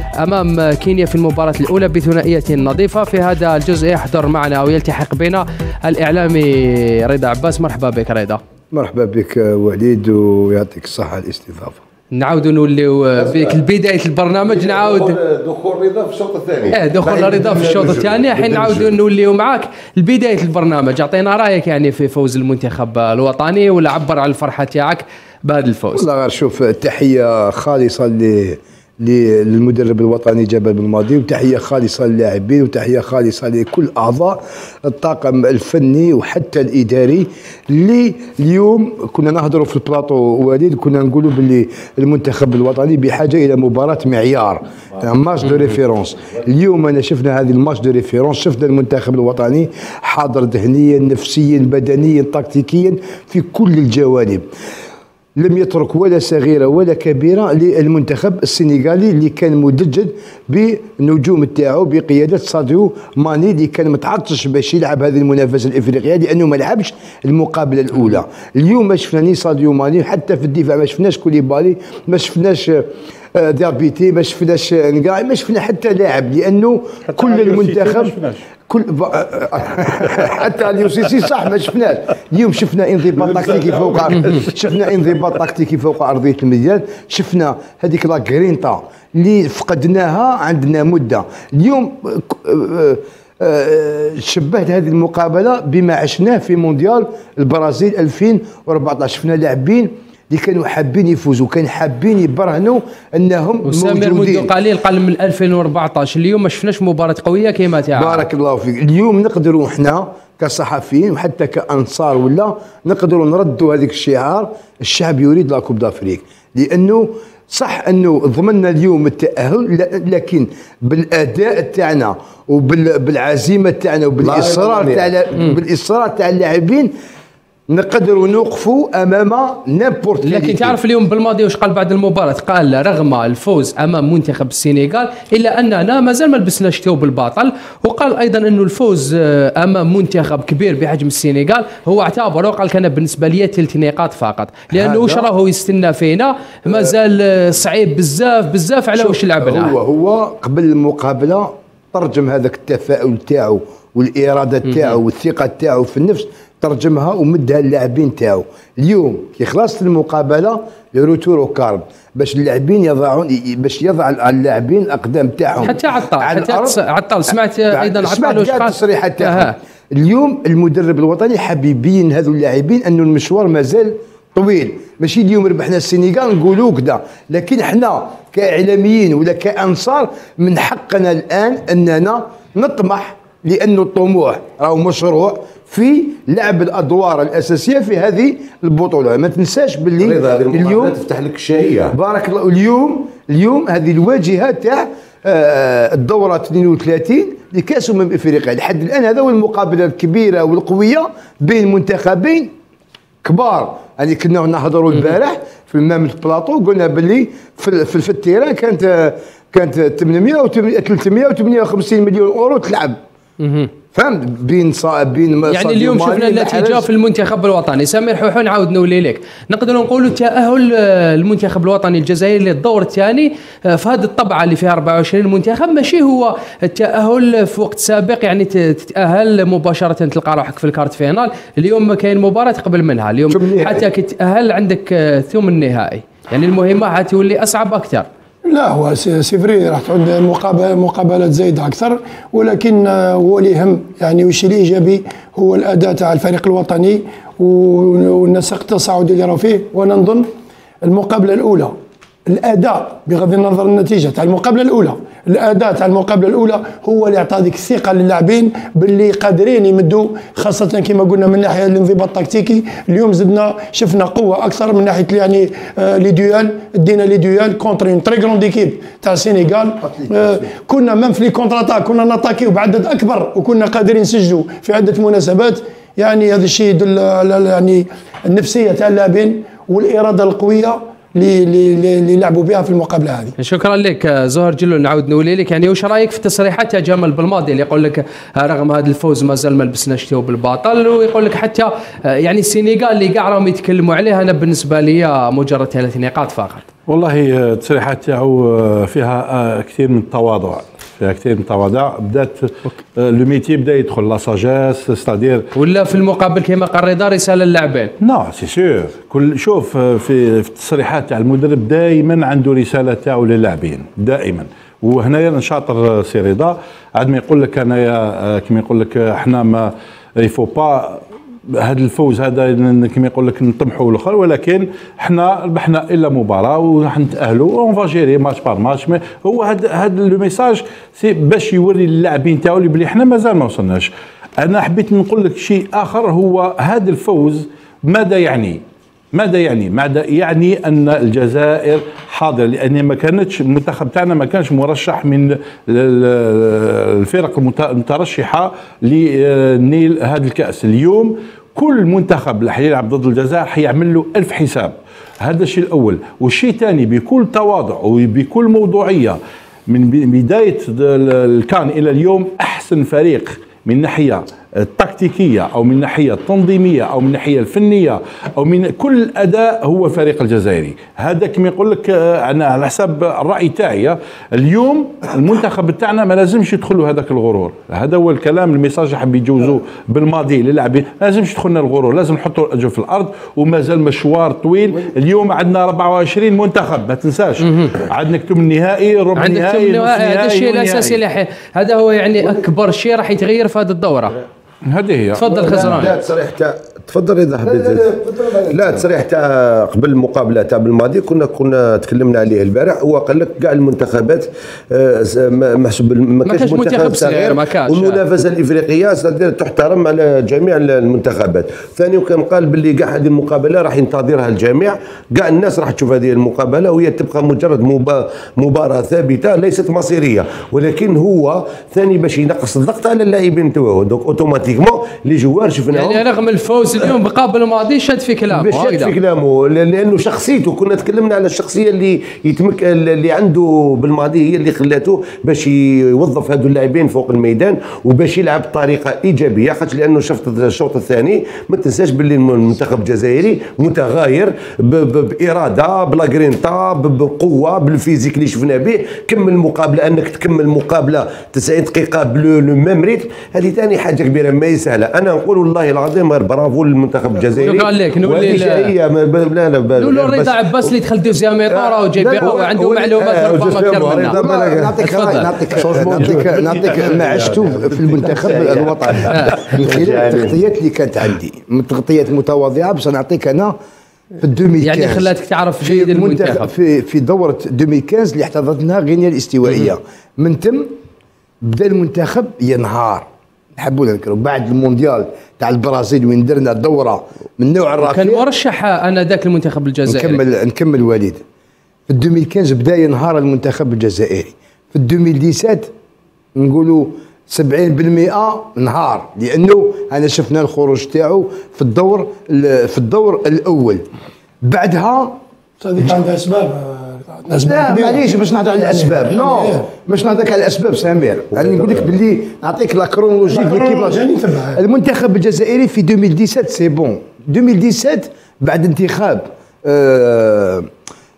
أمام كينيا في المباراة الأولى بثنائية نظيفة. في هذا الجزء يحضر معنا أو يلتحق بنا الإعلامي رضا عباس. مرحبا بك رضا. مرحبا بك وليد ويعطيك الصحة على الاستضافة. نعاود نوليو فيك بداية البرنامج نعاود. دخول رضا في الشوط الثاني. آه دخول رضا في الشوط الثاني. الحين نعاود نوليو معاك لبداية البرنامج. أعطينا رأيك يعني في فوز المنتخب الوطني ولا عبر عن الفرحة تاعك بهذا الفوز؟ والله غير شوف تحية خالصة ل للمدرب الوطني جبل بن ماضي وتحية خالصة للاعبين وتحية خالصة لكل أعضاء الطاقم الفني وحتى الإداري. اللي اليوم كنا نهضروا في البلاطو وليد كنا نقولوا باللي المنتخب الوطني بحاجة إلى مباراة معيار ماتش دو ريفيرونس اليوم أنا شفنا هذه الماتش دو ريفيرونس شفنا المنتخب الوطني حاضر ذهنيا نفسيا بدنيا تكتيكيا في كل الجوانب. لم يترك ولا صغيرة ولا كبيرة للمنتخب السنغالي اللي كان مدجج بالنجوم تاعو بقيادة ساديو ماني اللي كان متعطش باش يلعب هذه المنافسة الإفريقية لأنه ما لعبش المقابلة الأولى. اليوم ما شفنا ني ساديو ماني حتى في الدفاع ما شفناش كوليبالي ما شفناش ديابيتي ما شفناش نقاع ما شفنا حتى لاعب لأنه كل المنتخب كل حتى اليوسيسي صح ما شفناش. اليوم شفنا انضباط تكتيكي فوق شفنا انضباط تكتيكي فوق ارضيه الميدان. شفنا هذيك لا جرينتا اللي فقدناها عندنا مدة. اليوم آه، آه، شبهت هذه المقابلة بما عشناه في مونديال البرازيل 2014 شفنا لاعبين اللي كانوا حابين يفوزوا كانوا حابين يبرهنوا أنهم وسامر منذ قليل قال من 2014 اليوم ما شفناش مباراة قوية كما تاع بارك الله فيك. اليوم نقدروا إحنا كصحفيين وحتى كأنصار ولا نقدروا نردوا هذيك الشعار الشعب يريد لا كوب دافريك لأنه صح أنه ضمننا اليوم التأهل لكن بالأداء تاعنا وبالعزيمه تاعنا وبالإصرار تاع بالإصرار تاع اللاعبين نقدروا نوقفوا أمام نيمبورت لكن تعرف اليوم بالماضي واش قال بعد المباراة؟ قال رغم الفوز أمام منتخب السنغال إلا أننا ما زال ما لبسناش ثوب البطل وقال أيضا انه الفوز آه، أمام منتخب كبير بحجم السنغال هو اعتبره قال كان بالنسبة لي ثلاث نقاط فقط. لأنه واش راهو يستنى فينا؟ ما زال آه، صعيب بزاف بزاف على واش لعبنا هو هو قبل المقابلة ترجم هذاك التفاؤل تاعو والإرادة تاعو والثقة تاعو في النفس. ترجمها ومدها للاعبين تاعو. اليوم كي خلصت المقابلة روتور كارب باش اللاعبين يضعون باش يضع اللاعبين الأقدام تاعهم حتى عطال حتى عطال سمعت أيضا عطال واش قال؟ التصريحات تاعهم. اليوم المدرب الوطني حاب يبين هذو اللاعبين انه المشوار مازال طويل. ماشي اليوم ربحنا السنغال نقولوا كذا لكن إحنا كإعلاميين ولا كأنصار من حقنا الآن أننا نطمح لأنه الطموح راهو مشروع. في لعب الأدوار الأساسية في هذه البطولة. ما تنساش باللي اليوم تفتح لك الشهيه بارك الله اليوم اليوم هذه الواجهة تاع آه، الدورة 32 لكأس أمم إفريقيا. لحد الآن هذا هو المقابلة الكبيرة والقوية بين منتخبين كبار. يعني كنا نهضروا البارح في المام البلاطو قلنا باللي في, في, في التيران كانت كانت 800 و 358 مليون أورو تلعب. فهمت؟ بين صائب بين يعني اليوم شفنا النتيجة في المنتخب الوطني. سمير حوحو نعاود نولي لك. نقدر نقولوا تأهل آه، المنتخب الوطني الجزائري للدور الثاني آه، في هذه الطبعة اللي فيها 24 منتخب ماشي هو التأهل في وقت سابق يعني تتأهل مباشرة تلقى روحك في الكارت فينال. اليوم كاين مباراة قبل منها. اليوم حتى كي تأهل عندك آه، ثمن النهائي. يعني المهمة حتولي أصعب أكثر. لا هو سيفري راح تعود مقابلات زايدة أكثر ولكن هو اللي يهم يعني وش الإيجابي هو الأداء تاع الفريق الوطني والنسق التصاعدي اللي راه فيه وأنا نظن المقابلة الأولى. الأداء بغض النظر النتيجة تاع المقابلة الأولى. الأداء تاع المقابلة الأولى هو اللي عطى ديك الثقة للاعبين باللي قادرين يمدوا خاصة كما قلنا من ناحية الانضباط التكتيكي. اليوم زدنا شفنا قوة أكثر من ناحية يعني آه لي ديوال دينا لي ديوال كونتر اون تري جروند ايكيب تاع السينيغال آه كنا ميم في لي كونتر كنا ناتاكيو بعدد أكبر وكنا قادرين نسجلوا في عدة مناسبات. يعني هذا الشيء يدل على يعني النفسية تاع اللاعبين والإرادة القوية. اللي اللي اللي لعبوا بها في المقابلة هذه. شكرا لك آه، زهر جلو نعود نولي لك. يعني وش رأيك في تصريحات يا جمال بالماضي اللي يقول لك آه، رغم هذا الفوز ما زال ملبس نشته بالباطل ويقول لك حتى آه، يعني السنغال اللي قاعدهم يتكلموا عليها أنا بالنسبة لي مجرد ثلاث نقاط فقط. والله التصريحات تاعو فيها كثير من التواضع. فيها كثير من التواضع بدات آه، لو ميتي بدأ يدخل لا ساجيس ستادير ولا في المقابل كما قال رضا رسالة للاعبين؟ نو سي سور كل شوف آه، في في التصريحات تاع المدرب دائما عنده رسالة تاعو للاعبين دائما وهنايا نشاطر سي رضا. عاد ما يقول لك انايا آه، كما يقول لك آه، إحنا ما يفو با هذا الفوز هذا كما يقول لك نطمحوا الآخر ولكن إحنا ربحنا الا مباراة وراح نتأهلوا. اون فا جيري ماتش بار ماتش هو هذا هذا لو ميساج سي باش يوري للاعبين تاعو بلي إحنا مازال ما وصلناش. أنا حبيت نقول لك شيء آخر هو هذا الفوز ماذا يعني؟ ماذا يعني؟ ماذا يعني أن الجزائر حاضره لأن ما كانتش المنتخب تاعنا ما كانش مرشح من ال- ال- الفرق المت- المترشحة لنيل هذا الكأس. اليوم كل منتخب اللي حيلعب ضد الجزائر حيعمل له ألف حساب. هذا الشيء الأول. والشيء الثاني بكل تواضع وبكل موضوعية من ب- بداية الكان إلى اليوم أحسن فريق من ناحية التكتيكية أو من ناحية التنظيمية أو من ناحية الفنية أو من كل الاداء هو فريق الجزائري. هذا كما يقول لك آه، أنا على حسب الرأي تاعي آه، اليوم المنتخب تاعنا ما لازمش يدخل له هذاك الغرور. هذا هو الكلام الميساج اللي حاب يجوزوه بالماضي للاعبين. ما لازمش يدخلنا الغرور لازم نحطوا الأجر في الأرض ومازال مشوار طويل. اليوم عندنا 24 منتخب ما تنساش. عندنا نكتب النهائي ربع عندك نهائي تم- نص هذا الشيء حي- هذا هو يعني أكبر شيء راح يتغير في هذه الدورة. هذه هي. تفضل لا خزران. تصريح تاع تفضل إذا حبيت. لا تصريح تاع قبل المقابلة تاع بالماضي كنا كنا تكلمنا عليه البارح. هو قال لك كاع المنتخبات آه، س- ما محسوب ما كانش منتخب صغير، ما كانش. والمنافسة الإفريقية تحترم على جميع المنتخبات. ثاني وكان قال باللي كاع هذه المقابلة راح ينتظرها الجميع. كاع الناس راح تشوف هذه المقابلة وهي تبقى مجرد مبا- مباراة ثابتة ليست مصيرية. ولكن هو ثاني باش ينقص الضغط على اللاعبين تاعو. دونك اوتوماتيكمون لي جوار شفناهم. يعني رغم الفوز اليوم مقابل الماضي شد في كلامه يد في. كلامه لأنه شخصيته كنا تكلمنا على الشخصية اللي يتمك اللي عنده بالماضي هي اللي خلاته باش يوظف هذو اللاعبين فوق الميدان وباش يلعب بطريقة إيجابية خاطر لأنه شفت الشوط الثاني ما تنساش باللي المنتخب الجزائري متغاير بإرادة بلا جرينتا بقوة بالفيزيك اللي شفنا به كمل المقابله أنك تكمل مقابلة 90 دقيقة بلو لو ميم ريتم. هذه ثاني حاجة كبيرة ما هي سهله أنا نقول والله العظيم برافو للمنتخب الجزائري. شكرا لك. نولي لا لا ب- لولو بس- رضا عباس اللي دخل دوزيام اطاره وجاي لا، بها هو- وعنده هو- معلومات آه، ربما أكثر منا. نعطيك. نعطيك نعطيك نعطيك ما عشته في المنتخب الوطني من خلال التغطيات اللي كانت عندي من تغطيات متواضعة بس نعطيك أنا في 2015 يعني خلاتك تعرف جيد المنتخب. في في دورة 2015 اللي احتضنتها غينيا الاستوائية. من تم بدا المنتخب ينهار. نحبوا نذكروا بعد المونديال تاع البرازيل وين درنا دورة من نوع كان الرفيع مرشح أنا ذاك المنتخب الجزائري. نكمل نكمل وليد. في 2015 بدا ينهار المنتخب الجزائري. في 2017 نقولوا 70% نهار لأنه أنا شفنا الخروج تاعو في الدور ال- في الدور الأول. بعدها هذيك آه، عندها أسباب. لا. معليش باش نهضر على الأسباب. نو باش نهضرك على الأسباب سمير أنا نقول لك باللي نعطيك لا كرونولوجي. المنتخب الجزائري في 2017 سي بون. 2017 بعد انتخاب آه